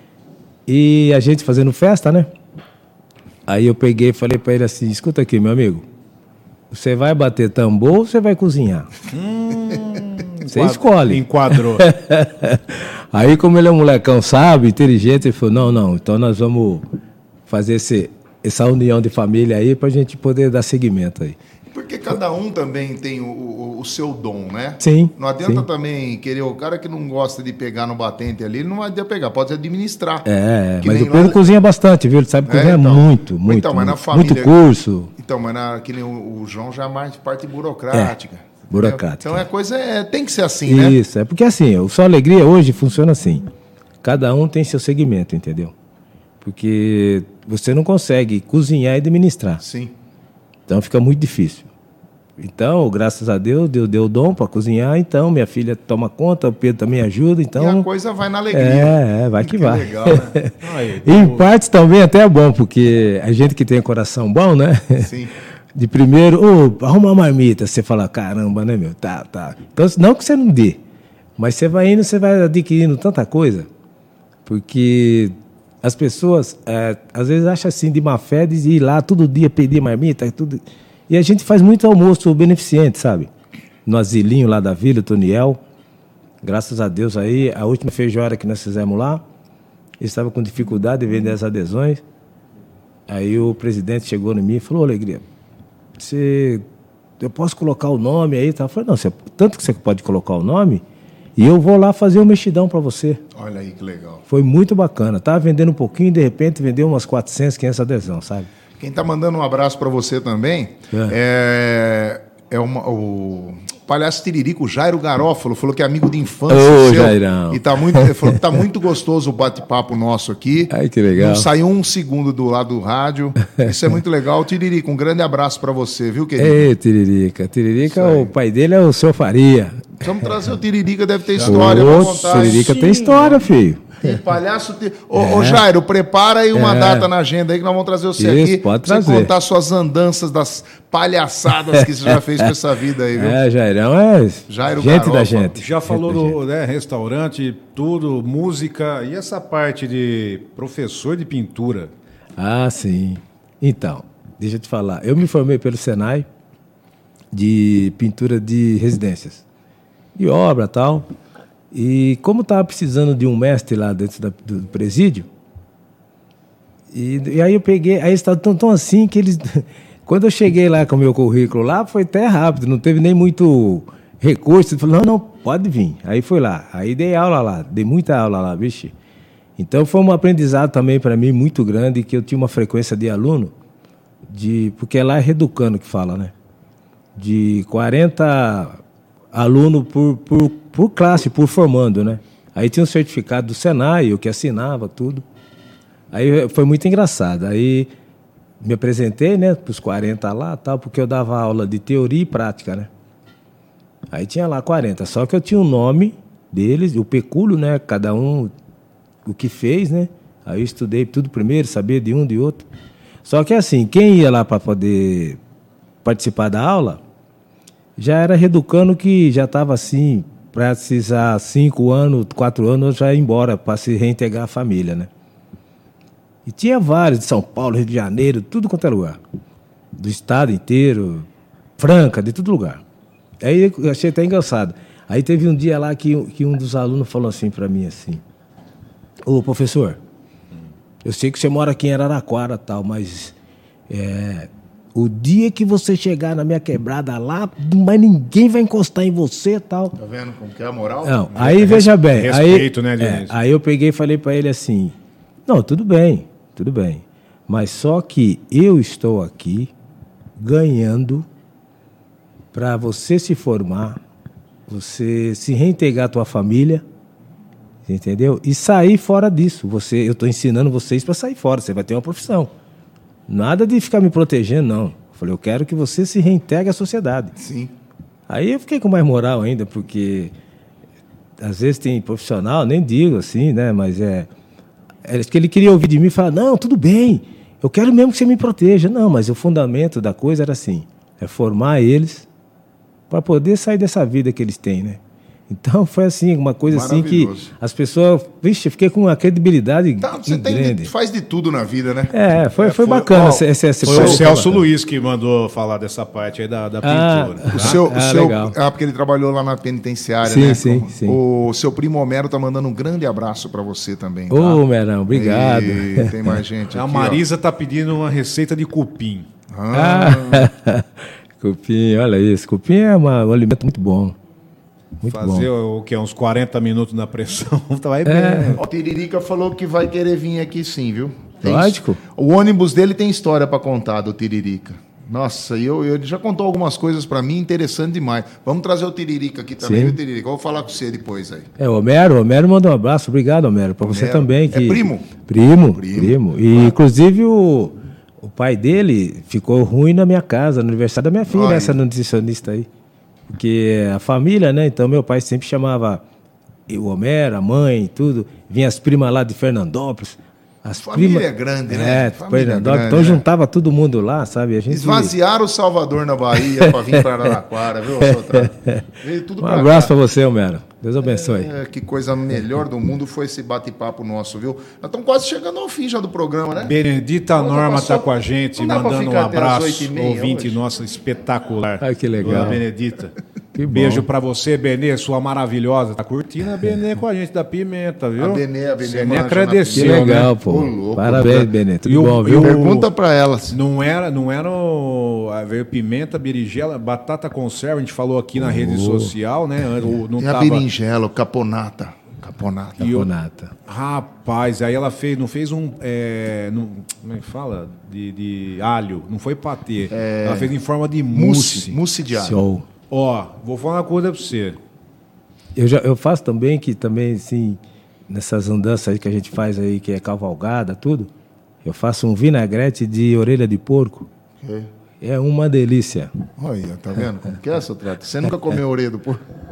E a gente fazendo festa, né? Aí eu peguei e falei pra ele assim, escuta aqui, meu amigo. Você vai bater tambor ou você vai cozinhar? Hum. você escolhe. Enquadrou. Aí, como ele é um molecão sábio, inteligente, ele falou: não, não, então nós vamos fazer esse- essa união de família aí pra gente poder dar seguimento aí. Porque cada um também tem o, o- o seu dom, né? Sim, Não adianta sim. também querer o cara que não gosta de pegar no batente ali, ele não vai pegar, pode administrar. É, Que mas o nem Pedro lá- cozinha bastante, viu? Ele sabe É, cozinhar então. muito, muito. Então, mas na muito, família- muito curso. Então, mas na, que nem o, o João já é mais parte burocrática. É, entendeu? burocrática. Então é coisa, é, tem que ser assim, né? Isso, é porque assim, o Só Alegria hoje funciona assim. Cada um tem seu segmento, entendeu? Porque você não consegue cozinhar e administrar. Sim. Então fica muito difícil. Então, graças a Deus, Deus deu o dom para cozinhar, então minha filha toma conta, o Pedro também ajuda, e a então coisa vai na alegria. é, é, vai que, vai. legal, né? Aí, em partes também até é bom, porque a gente que tem coração bom, né? Sim. De primeiro, ô, arruma uma marmita, você fala, caramba, né, meu? Tá, tá. Então, não que você não dê, mas você vai indo, você vai adquirindo tanta coisa, porque as pessoas, é, às vezes, acham assim, de má fé, de ir lá todo dia pedir marmita, é tudo. E a gente faz muito almoço beneficente, sabe? No asilinho lá da Vila, Toniel. Graças a Deus aí, a última feijoada que nós fizemos lá, eu estava com dificuldade de vender as adesões. Aí o presidente chegou em mim e falou, "Ô, Alegria, você, eu posso colocar o nome aí? e tal?" Eu falei, não, você, tanto que você pode colocar o nome, e eu vou lá fazer o mexidão para você. Olha aí que legal. Foi muito bacana. Tava vendendo um pouquinho e de repente vendeu umas 400, 500 adesão, sabe? Quem tá mandando um abraço para você também é, é uma- o palhaço Tiririco Jairo Garófalo, falou que é amigo de infância Ô, seu, Jairão. e tá muito, ele falou que tá muito gostoso o bate-papo nosso aqui. Ai, que legal. Não saiu um segundo do lado do rádio. Isso é muito legal. Tiririco, um grande abraço para você, viu, querido? Ei, Tiririca. Tiririca, Isso aí. o pai dele é o seu Faria. Vamos trazer o Tiririca, deve ter história pra Ô, contar. Tiririca tem história, filho. E palhaço. Ti- Ô, É. ô, Jairo, prepara aí uma data na agenda aí que nós vamos trazer você Isso, aqui. pode pra você trazer. contar suas andanças das palhaçadas que você já fez com essa vida aí, viu? É, Jairão é Jairo gente Garofa. da gente. Já falou Gente da do né, restaurante, tudo, música e essa parte de professor de pintura. Ah, sim. Então, deixa eu te falar. Eu me formei pelo Senai de pintura de residências, de obra e tal. E como estava precisando de um mestre lá dentro da- do presídio, e, e aí eu peguei, aí eles estavam tão, tão assim que eles. Quando eu cheguei lá com o meu currículo lá, foi até rápido, não teve nem muito recurso. Ele falou, não, não, pode vir. Aí fui lá. Aí dei aula lá, dei muita aula lá, vixe. Então foi um aprendizado também para mim muito grande, que eu tinha uma frequência de aluno, de, porque lá é reeducando que fala, né? de 40 alunos por, por, por classe, por formando, né? Aí tinha um certificado do Senai, eu que assinava tudo. Aí eh, foi muito engraçado. Aí me apresentei, né, para os 40 lá, tal, porque eu dava aula de teoria e prática, né? Aí tinha lá 40, só que eu tinha o nome deles, o pecúlio, né, cada um o que fez, né? Aí eu estudei tudo primeiro, sabia de um, de outro. Só que assim, quem ia lá para poder participar da aula, já era reducando que já estava assim, precisar cinco anos, quatro anos, já ia embora para se reintegrar à família, né? E tinha vários, de São Paulo, Rio de Janeiro, tudo quanto é lugar. Do estado inteiro, Franca, de todo lugar. Aí eu achei até engraçado. Aí teve um dia lá que, que um dos alunos falou assim para mim, assim, ô professor, eu sei que você mora aqui em Araraquara tal, mas é, o dia que você chegar na minha quebrada lá, mas ninguém vai encostar em você tal. Tá vendo como que é a moral? Não, aí veja bem. respeito, aí, né, é, Dionísio? aí eu peguei e falei para ele assim: Não, tudo bem, tudo bem. Mas só que eu estou aqui ganhando para você se formar, você se reintegrar à tua família, entendeu? E sair fora disso. Você, eu estou ensinando vocês para sair fora. Você vai ter uma profissão. Nada de ficar me protegendo, não. Eu falei, eu quero que você se reintegre à sociedade. Sim. Aí eu fiquei com mais moral ainda, porque às vezes tem profissional, nem digo assim, né? Mas é. É isso que ele queria ouvir de mim e falar: não, tudo bem, eu quero mesmo que você me proteja. Não, mas o fundamento da coisa era assim: é formar eles para poder sair dessa vida que eles têm, né? Então foi assim, uma coisa assim que Maravilhoso. as pessoas. Vixe, eu fiquei com uma credibilidade Tá, você tem grande. de, faz de tudo na vida, né? É, foi, foi, foi- bacana ó, esse, esse, esse Foi o papo, Celso bacana. Luiz que mandou falar dessa parte aí da, da Ah, pintura. tá? O seu, Ah, o seu, legal. ah, porque ele trabalhou lá na penitenciária, Sim, né? sim, Com- sim. O seu primo Homero tá mandando um grande abraço pra você também. tá? Ô, Merão, obrigado. E tem mais gente aqui. A ó. Marisa tá pedindo uma receita de cupim. Ah, cupim, olha isso. Cupim é uma- um alimento muito bom. Muito Fazer bom. o que? Uns 40 minutos na pressão. Vai bem. né? Ó, O Tiririca falou que vai querer vir aqui sim, viu? Lógico. O ônibus dele tem história pra contar do Tiririca. Nossa, e eu, ele já contou algumas coisas pra mim interessante demais. Vamos trazer o Tiririca aqui também, Sim. viu, Tiririca? Eu vou falar com você depois aí. É, Homero, Homero manda um abraço. Obrigado, Homero. Pra você Homero. também. É Que... primo? Primo, Primo. primo. E, inclusive, o, o pai dele ficou ruim na minha casa, no aniversário da minha filha, Olha. essa nutricionista aí. Porque a família, né? Então, meu pai sempre chamava o Homero, a mãe e tudo. Vinha as primas lá de Fernandópolis. As Família primas- é grande, né? É, Família Fernandópolis. grande, então, né? juntava todo mundo lá, sabe? A gente... Esvaziaram o Salvador na Bahia pra vir pra Araraquara, viu, Sotra? Veio tudo É. Um pra abraço cá. pra você, Homero. Deus abençoe. É, que coisa melhor do mundo foi esse bate-papo nosso, viu? Nós estamos quase chegando ao fim já do programa, né? Benedita Norma passou- tá com a gente, não dá pra mandando um ficar até as abraço. oito e meia Ouvinte hoje. nossa, espetacular. Ai, que legal. Dona Benedita. Que bom. Beijo pra você, Benê, sua maravilhosa. Tá curtindo a Benê com a gente da Pimenta, viu? A Benê, a Benê Você nem manja na Que agradeceu, Pimenta. né? legal, pô. Ô, louco, Parabéns, tá- Benê. Tudo E o- bom, e viu? o- Pergunta pra ela. se- Não era, não era o, ah, veio pimenta, berinjela, batata conserva, a gente falou aqui na rede social, né? O- Não Tem a tava, berinjela, o caponata. Caponata. e eu- Nata. rapaz, aí ela fez, não fez um, é, não, como é que fala? De, de alho, não foi patê. Ela fez em forma de É. Mousse. mousse. Mousse de alho. Show. Ó, vou falar uma coisa pra você. Eu, já, eu faço também que também, assim, nessas andanças aí que a gente faz aí, que é cavalgada, tudo, eu faço um vinagrete de orelha de porco. É uma delícia. Olha, tá vendo como que é, Sotrato? Você nunca comeu orelha do porco?